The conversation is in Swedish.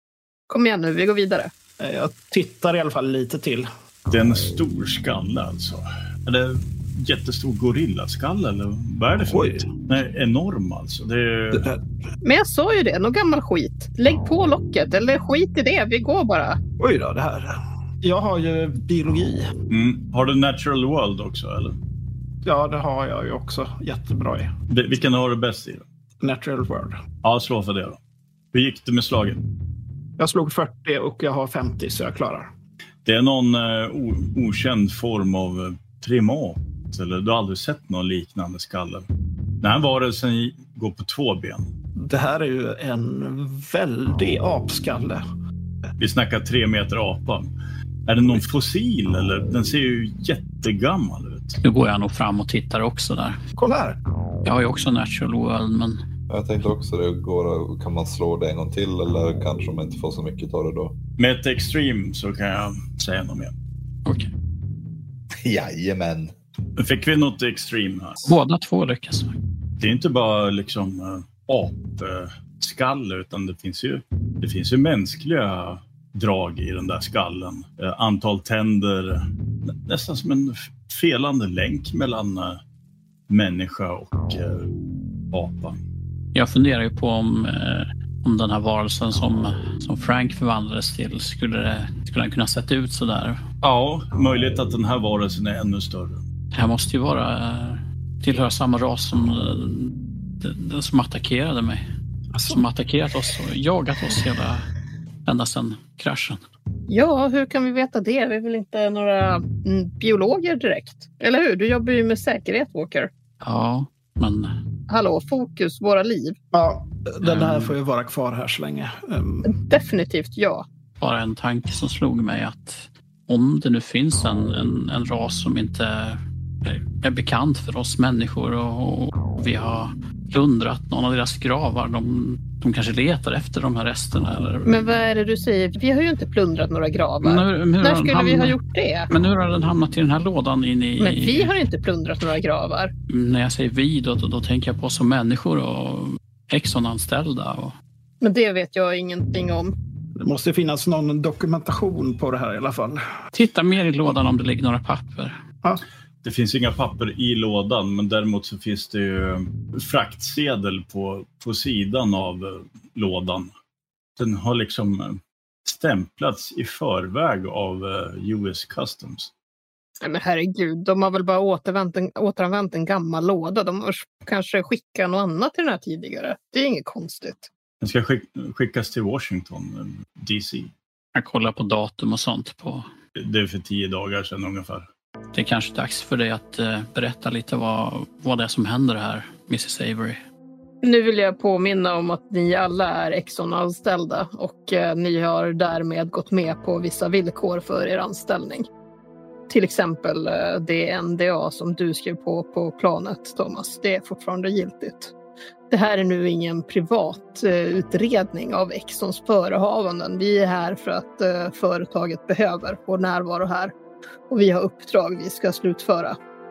Kom igen nu, vi går vidare. Eh, Jag tittar i alla fall lite till. Det är en stor skalle alltså. Är det en jättestor gorillaskalle eller vad är det för Oj. något? Nej, enorm alltså. Det är... Det- det- Men jag sa ju det, någon gammal skit. Lägg på locket, eller skit i det, vi går bara. Oj då, det här. Jag har ju biologi. Mm. Har du natural world också eller? Ja, det har jag ju också jättebra i. Vi- Vilken har du bäst i? Då? Natural World. Ja, slå för det då. Hur gick det med slaget? Jag slog 40 och jag har 50 så jag klarar. Det är någon eh, o- okänd form av eh, primat. Eller du har aldrig sett någon liknande skalle. Den här varelsen går på två ben. Det här är ju en väldig apskalle. Vi snackar tre meter apa. Är den någon fossil eller? Den ser ju jättegammal ut. Nu går jag nog fram och tittar också där. Kolla här! Jag har ju också natural world, men Jag tänkte också det. Går, kan man slå det en gång till eller kanske om man inte får så mycket av det då? Med ett extreme så kan jag säga något mer. okej. Jajamän. Fick vi något extreme här? Båda två lyckas. Det är inte bara liksom eh, apskalle utan det finns, ju, det finns ju mänskliga drag i den där skallen. Eh, Antal tänder, nä- nästan som en f- felande länk mellan eh, människa och eh, apa. Jag funderar ju på om, eh, om den här varelsen som, som Frank förvandlades till, skulle, det, skulle den kunna sett ut så där? Ja, möjligt att den här varelsen är ännu större. Det här måste ju vara, eh, tillhöra samma ras som eh, den, den som attackerade mig. Som attackerat oss och jagat oss hela, ända sedan kraschen. Ja, hur kan vi veta det? Vi är väl inte några mm, biologer direkt? Eller hur? Du jobbar ju med säkerhet, Walker. Ja, men Hallå, fokus, våra liv. Ja, den här Mm. får ju vara kvar här så länge. Ehm, Definitivt ja. bara en tanke som slog mig att om det nu finns en, en, en ras som inte är- är bekant för oss människor och, och vi har plundrat någon av deras gravar. De, de kanske letar efter de här resterna. Eller, Men vad är det du säger? Vi har ju inte plundrat några gravar. Men hur, hur har När den skulle vi hamnat- ha gjort det? Men hur har den hamnat i den här lådan in i... Men vi har inte plundrat några gravar. När jag säger vi, då, då, då tänker jag på oss som människor och Exxon-anställda. Och, Men det vet jag ingenting om. Det måste ju finnas någon dokumentation på det här i alla fall. titta mer i lådan om det ligger några papper. Det finns inga papper i lådan, men däremot så finns det ju fraktsedel på, på sidan av eh, lådan. Den har liksom eh, stämplats i förväg av eh, US Customs. Nej, men herregud, de har väl bara återvänt en, återanvänt en gammal låda. De har kanske skickat något annat till den här tidigare. Det är inget konstigt. Den ska skick, skickas till Washington, eh, DC. Jag kollar på datum och sånt på Det är för tio dagar sedan ungefär. Det är kanske dags för dig att eh, berätta lite vad, vad det är som händer här, Mrs Avery. Nu vill jag påminna om att ni alla är Exxon-anställda och eh, ni har därmed gått med på vissa villkor för er anställning. Till exempel eh, det NDA som du skrev på på planet, Thomas. Det är fortfarande giltigt. Det här är nu ingen privat eh, utredning av Exxons förehavanden. Vi är här för att eh, företaget behöver vår närvaro här och vi har uppdrag vi ska slutföra.